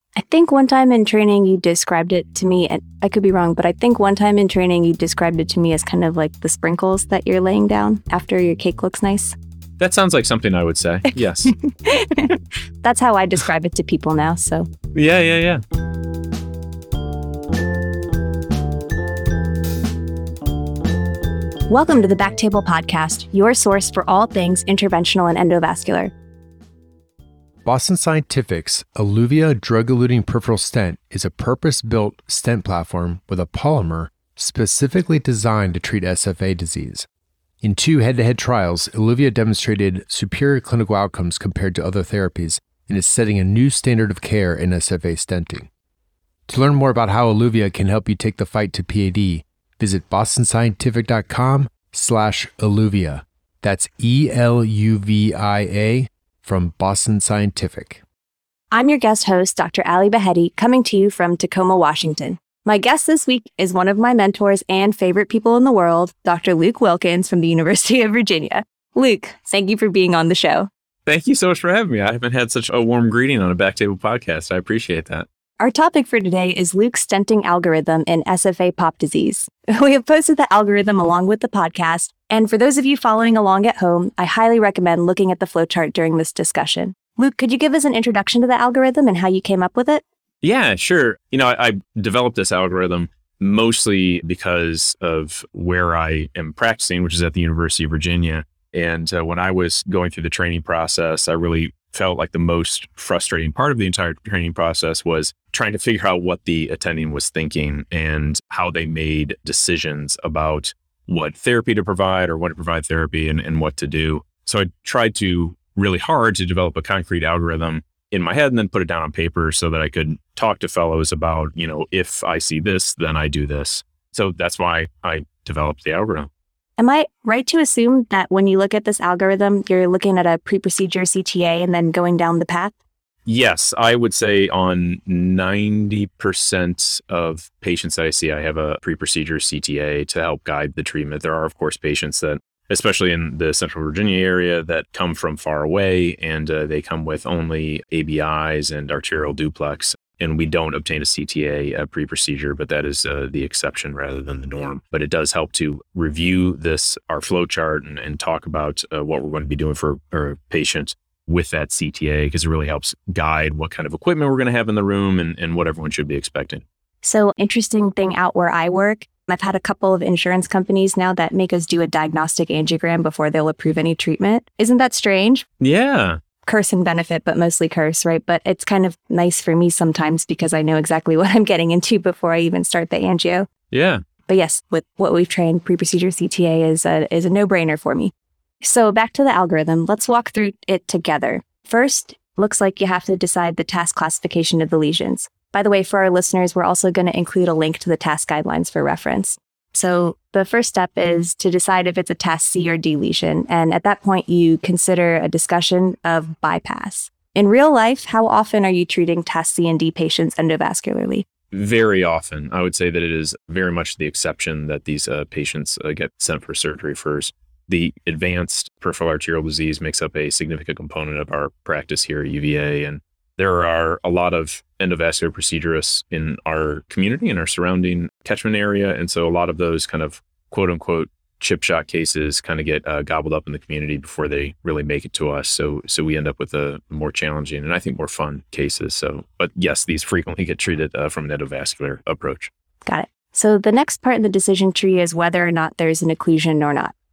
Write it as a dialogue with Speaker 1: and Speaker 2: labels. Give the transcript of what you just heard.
Speaker 1: I think one time in training you described it to me, and I could be wrong, but I think one time in training you described it to me as kind of like the sprinkles that you're laying down after your cake looks nice.
Speaker 2: That sounds like something I would say. Yes.
Speaker 1: That's how I describe it to people now. So,
Speaker 2: yeah, yeah, yeah.
Speaker 1: welcome to the Backtable Podcast, your source for all things interventional and endovascular.
Speaker 3: Boston Scientific's Eluvia drug eluting peripheral stent is a purpose built stent platform with a polymer specifically designed to treat SFA disease. In two head to head trials, Eluvia demonstrated superior clinical outcomes compared to other therapies and is setting a new standard of care in SFA stenting. To learn more about how Eluvia can help you take the fight to PAD, visit bostonscientific.com slash Eluvia. That's E L U V I A from Boston Scientific.
Speaker 1: I'm your guest host, Dr. Ali Behetti, coming to you from Tacoma, Washington. My guest this week is one of my mentors and favorite people in the world, Dr. Luke Wilkins from the University of Virginia. Luke, thank you for being on the show.
Speaker 2: Thank you so much for having me. I haven't had such a warm greeting on a Backtable podcast. I appreciate that.
Speaker 1: Our topic for today is Luke's stenting algorithm in SFA pop disease. We have posted the algorithm along with the podcast, and for those of you following along at home, I highly recommend looking at the flowchart during this discussion. Luke, could you give us an introduction to the algorithm and how you came up with it?
Speaker 2: Yeah, sure. You know, I, I developed this algorithm mostly because of where I am practicing, which is at the University of Virginia. And uh, when I was going through the training process, I really felt like the most frustrating part of the entire training process was trying to figure out what the attending was thinking and how they made decisions about what therapy to provide or when to provide therapy and, and what to do. So I tried to really hard to develop a concrete algorithm in my head and then put it down on paper so that I could talk to fellows about, you know, if I see this, then I do this. So that's why I developed the algorithm.
Speaker 1: Am I right to assume that when you look at this algorithm, you're looking at a pre procedure CTA and then going down the path?
Speaker 2: Yes, I would say on 90% of patients that I see, I have a pre procedure CTA to help guide the treatment. There are, of course, patients that, especially in the central Virginia area, that come from far away and uh, they come with only ABIs and arterial duplex. And we don't obtain a CTA pre procedure, but that is uh, the exception rather than the norm. But it does help to review this, our flow chart, and, and talk about uh, what we're going to be doing for our patient with that CTA because it really helps guide what kind of equipment we're going to have in the room and, and what everyone should be expecting.
Speaker 1: So, interesting thing out where I work, I've had a couple of insurance companies now that make us do a diagnostic angiogram before they'll approve any treatment. Isn't that strange?
Speaker 2: Yeah.
Speaker 1: Curse and benefit, but mostly curse, right? But it's kind of nice for me sometimes because I know exactly what I'm getting into before I even start the angio.
Speaker 2: Yeah.
Speaker 1: But yes, with what we've trained, pre-procedure CTA is a, is a no-brainer for me. So back to the algorithm, let's walk through it together. First, looks like you have to decide the TASC classification of the lesions. By the way, for our listeners, we're also going to include a link to the TASC guidelines for reference. So the first step is to decide if it's a TASC C or D lesion. And at that point, you consider a discussion of bypass. In real life, how often are you treating TASC C and D patients endovascularly?
Speaker 2: Very often. I would say that it is very much the exception that these uh, patients uh, get sent for surgery first the advanced peripheral arterial disease makes up a significant component of our practice here at UVA. And there are a lot of endovascular procedurists in our community and our surrounding catchment area. And so a lot of those kind of quote unquote chip shot cases kind of get uh, gobbled up in the community before they really make it to us. So, so we end up with a more challenging and I think more fun cases. So, but yes, these frequently get treated uh, from an endovascular approach.
Speaker 1: Got it. So the next part in the decision tree is whether or not there's an occlusion or not.